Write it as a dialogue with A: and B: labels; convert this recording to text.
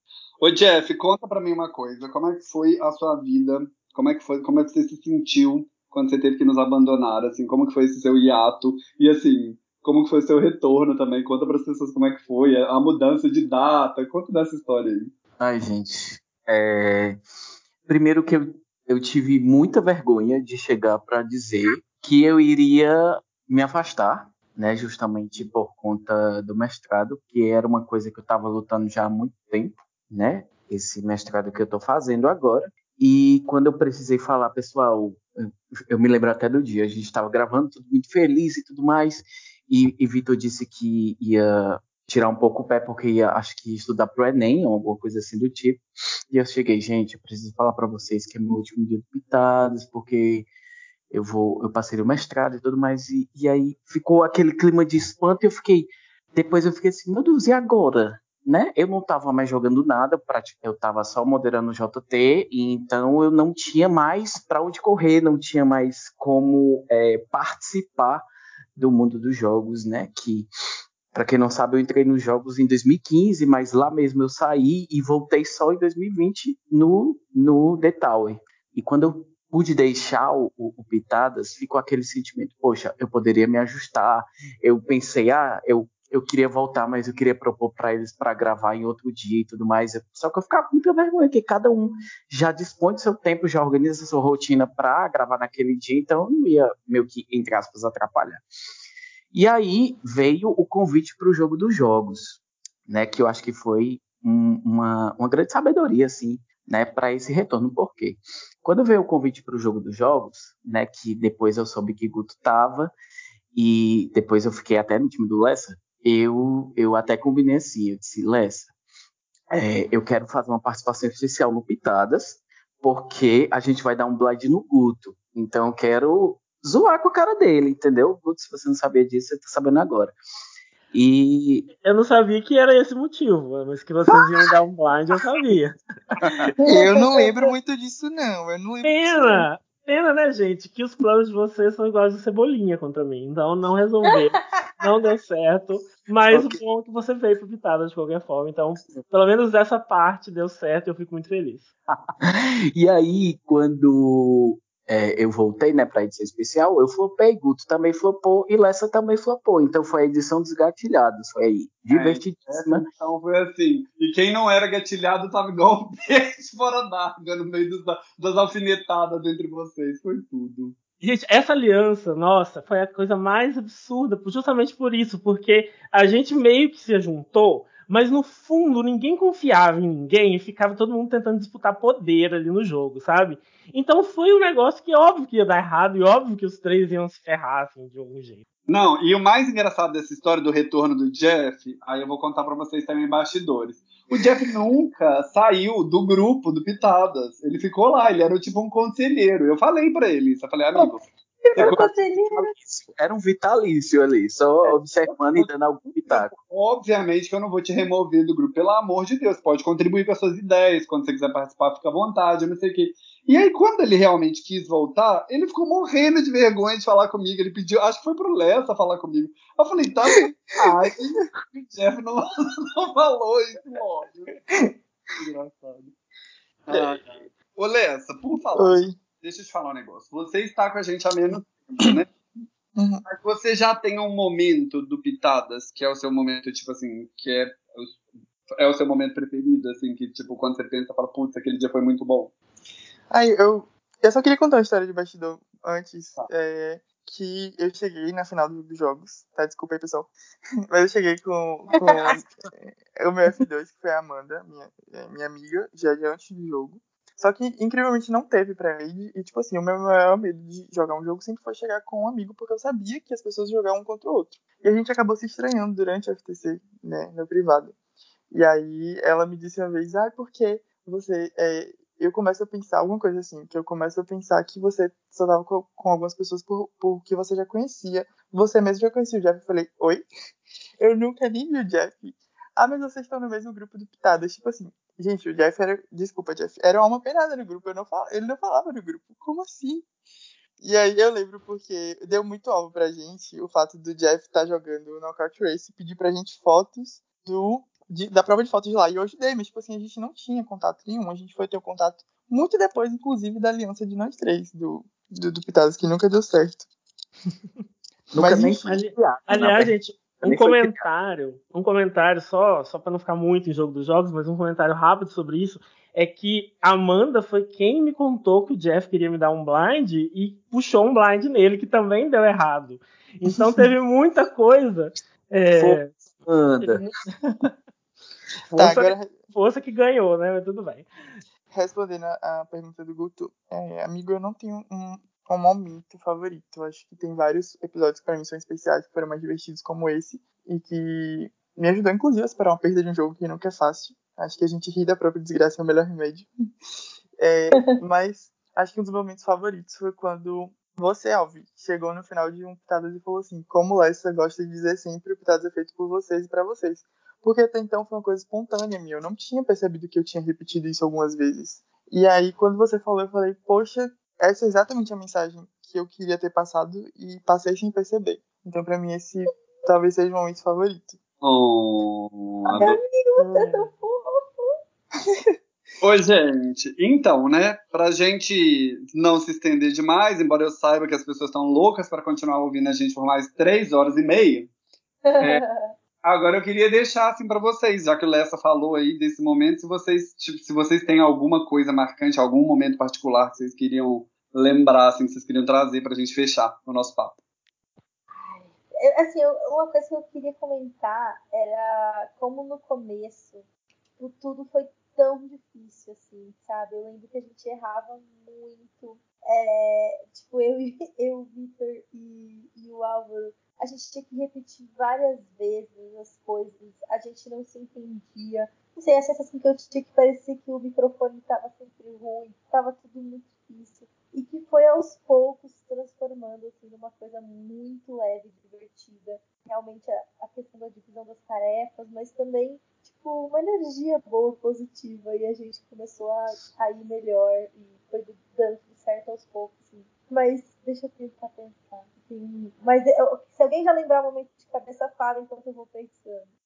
A: Ô Jeff, conta para mim uma coisa. Como é que foi a sua vida? Como é que foi? Como é que você se sentiu quando você teve que nos abandonar? Assim, como que foi esse seu hiato? E assim, como que foi o seu retorno também? Conta para as pessoas como é que foi a mudança de data. Conta dessa história aí.
B: Ai, gente. É... Primeiro que eu eu tive muita vergonha de chegar para dizer que eu iria me afastar, né, justamente por conta do mestrado, que era uma coisa que eu estava lutando já há muito tempo, né, esse mestrado que eu estou fazendo agora. E quando eu precisei falar, pessoal, eu, me lembro até do dia, a gente estava gravando, tudo muito feliz e tudo mais, e, e Vitor disse que ia tirar um pouco o pé porque ia, acho que estudar pro Enem ou alguma coisa assim do tipo. E eu cheguei, gente, eu preciso falar para vocês que é meu último dia de pitadas, porque eu vou, eu passei o mestrado e tudo mais e, e aí ficou aquele clima de espanto e eu fiquei, depois eu fiquei assim, meu Deus, e agora? Né? Eu não estava mais jogando nada, eu estava só moderando o JT, e então eu não tinha mais para onde correr, não tinha mais como é, participar do mundo dos jogos, né? Que para quem não sabe, eu entrei nos jogos em 2015, mas lá mesmo eu saí e voltei só em 2020 no, no The Tower. E quando eu pude deixar o, o, Pitadas, ficou aquele sentimento, poxa, eu poderia me ajustar. Eu pensei, ah, eu, eu queria voltar, mas eu queria propor para eles para gravar em outro dia e tudo mais. Só que eu ficava com muita vergonha, porque cada um já dispõe do seu tempo, já organiza sua rotina para gravar naquele dia, então eu não ia, meio que, entre aspas, atrapalhar. E aí veio o convite para o jogo dos jogos, né? Que eu acho que foi um, uma, uma grande sabedoria, assim, né? Para esse retorno. Por quê? Quando veio o convite para o jogo dos jogos, né? Que depois eu soube que Guto tava e depois eu fiquei até no time do Lessa. Eu, eu até combinei assim, eu disse, Lessa, é, eu quero fazer uma participação especial no Pitadas, porque a gente vai dar um blind no Guto. Então eu quero zoar com a cara dele, entendeu? Putz, se você não sabia disso, você tá sabendo agora. E.
C: Eu não sabia que era esse motivo, mas que vocês iam dar um blind, eu sabia.
D: eu não lembro muito disso, não. Eu não lembro
C: Pena! Pena, né, gente? Que os planos de vocês são iguais a cebolinha contra mim. Então não resolveu, não deu certo. Mas okay. o bom é que você veio pro Pitada de qualquer forma. Então, pelo menos dessa parte deu certo e eu fico muito feliz.
B: e aí, quando é, eu voltei, né, pra edição especial, eu flopei, Guto também flopou e Lessa também flopou. Então foi a edição dos gatilhados, foi aí, é, divertidíssima.
A: É, então foi assim. E quem não era gatilhado tava igual um peixe fora d'água, no meio dos, das alfinetadas entre vocês, foi tudo.
C: Gente, essa aliança, nossa, foi a coisa mais absurda, justamente por isso, porque a gente meio que se juntou mas no fundo ninguém confiava em ninguém e ficava todo mundo tentando disputar poder ali no jogo, sabe? Então foi um negócio que óbvio que ia dar errado e óbvio que os três iam se ferrar assim, de algum jeito.
A: Não, e o mais engraçado dessa história do retorno do Jeff, aí eu vou contar para vocês também bastidores. O Jeff nunca saiu do grupo do Pitadas. Ele ficou lá, ele era tipo um conselheiro. Eu falei para ele isso, eu falei, amigo,
B: era um vitalício ali, só é. observando e dando algum pitaco.
A: Obviamente que eu não vou te remover do grupo, pelo amor de Deus. Pode contribuir com as suas ideias, quando você quiser participar, fica à vontade, não sei o quê. E aí, quando ele realmente quis voltar, ele ficou morrendo de vergonha de falar comigo. Ele pediu, acho que foi pro Lessa falar comigo. Eu falei, tá, ai, o Jeff não, não falou isso, óbvio. Engraçado. Ah, Ô, Lessa, por favor. Oi deixa eu te falar um negócio. Você está com a gente há menos tempo, né? Uhum. Mas você já tem um momento do Pitadas, que é o seu momento, tipo assim, que é, é o seu momento preferido, assim, que, tipo, quando você pensa, fala, putz, aquele dia foi muito bom.
D: Aí, eu, eu só queria contar uma história de bastidor antes, tá. é, que eu cheguei na final dos jogos, tá? Desculpa aí, pessoal. Mas eu cheguei com, com o meu F2, que foi a Amanda, minha, minha amiga, já de antes do jogo. Só que, incrivelmente, não teve pré-raid. E, tipo assim, o meu maior medo de jogar um jogo sempre foi chegar com um amigo, porque eu sabia que as pessoas jogavam um contra o outro. E a gente acabou se estranhando durante a FTC, né, no privado. E aí ela me disse uma vez, ah, porque você. É... Eu começo a pensar alguma coisa assim, que eu começo a pensar que você só tava com, com algumas pessoas por, por que você já conhecia. Você mesmo já conhecia o Jeff. Eu falei, oi? Eu nunca nem vi o Jeff. Ah, mas vocês estão no mesmo grupo do Pitadas. Tipo assim, Gente, o Jeff era. Desculpa, Jeff. Era uma penada no grupo. Eu não fal... Ele não falava no grupo. Como assim? E aí eu lembro porque deu muito alvo pra gente o fato do Jeff estar tá jogando o Knockout Race e pedir pra gente fotos do, de, da prova de fotos de lá. E eu ajudei, mas tipo assim, a gente não tinha contato nenhum. A gente foi ter o um contato muito depois, inclusive, da aliança de nós três, do, do, do Pitadas, que nunca deu certo.
C: Nunca mas, nem ali, Aliás, gente, um comentário, um comentário só, só para não ficar muito em jogo dos jogos, mas um comentário rápido sobre isso é que a Amanda foi quem me contou que o Jeff queria me dar um blind e puxou um blind nele, que também deu errado. Então teve muita coisa. É,
B: Amanda.
C: força,
D: Tá, agora
C: força que ganhou, né? Mas tudo bem.
D: respondendo a, a pergunta do Guto, é, amigo, eu não tenho um, um momento favorito. Acho que tem vários episódios que pra mim são especiais, que foram mais divertidos como esse, e que me ajudou, inclusive, a superar uma perda de um jogo que nunca é fácil. Acho que a gente rir da própria desgraça é o melhor remédio. É, mas acho que um dos momentos favoritos foi quando você, Alvi, chegou no final de um Pitadas e falou assim: Como Lessa gosta de dizer sempre, o Pitadas é feito por vocês e pra vocês. Porque até então foi uma coisa espontânea minha. Eu não tinha percebido que eu tinha repetido isso algumas vezes. E aí, quando você falou, eu falei: Poxa, essa é exatamente a mensagem que eu queria ter passado e passei sem perceber. Então, pra mim, esse talvez seja o momento favorito.
A: Oh,
E: Ai, amigo, você é tão fofo.
A: Oi, gente. Então, né, pra gente não se estender demais, embora eu saiba que as pessoas estão loucas para continuar ouvindo a gente por mais três horas e meia, agora eu queria deixar assim pra vocês, já que o Lessa falou aí desse momento, se vocês, tipo, se vocês têm alguma coisa marcante, algum momento particular que vocês queriam lembrar, assim, que vocês queriam trazer pra gente fechar o nosso papo.
E: Assim, uma coisa que eu queria comentar era como no começo tipo, tudo foi tão difícil, assim, sabe? Eu lembro que a gente errava muito. É, tipo, eu, eu o Victor e, e o Álvaro, a gente tinha que repetir várias vezes as coisas, a gente não se entendia. Não sei, a sensação que eu tinha que parecia que o microfone estava sempre ruim, estava tudo muito difícil. E que foi aos poucos se transformando assim, numa coisa muito leve, divertida. Realmente a, a questão da divisão das tarefas, mas também tipo, uma energia boa, positiva. E a gente começou a, a ir melhor e foi dando certo aos poucos. Assim. Mas deixa eu tentar pensar. Assim, mas eu- se alguém já lembrar o momento de cabeça, fala enquanto eu vou pensando.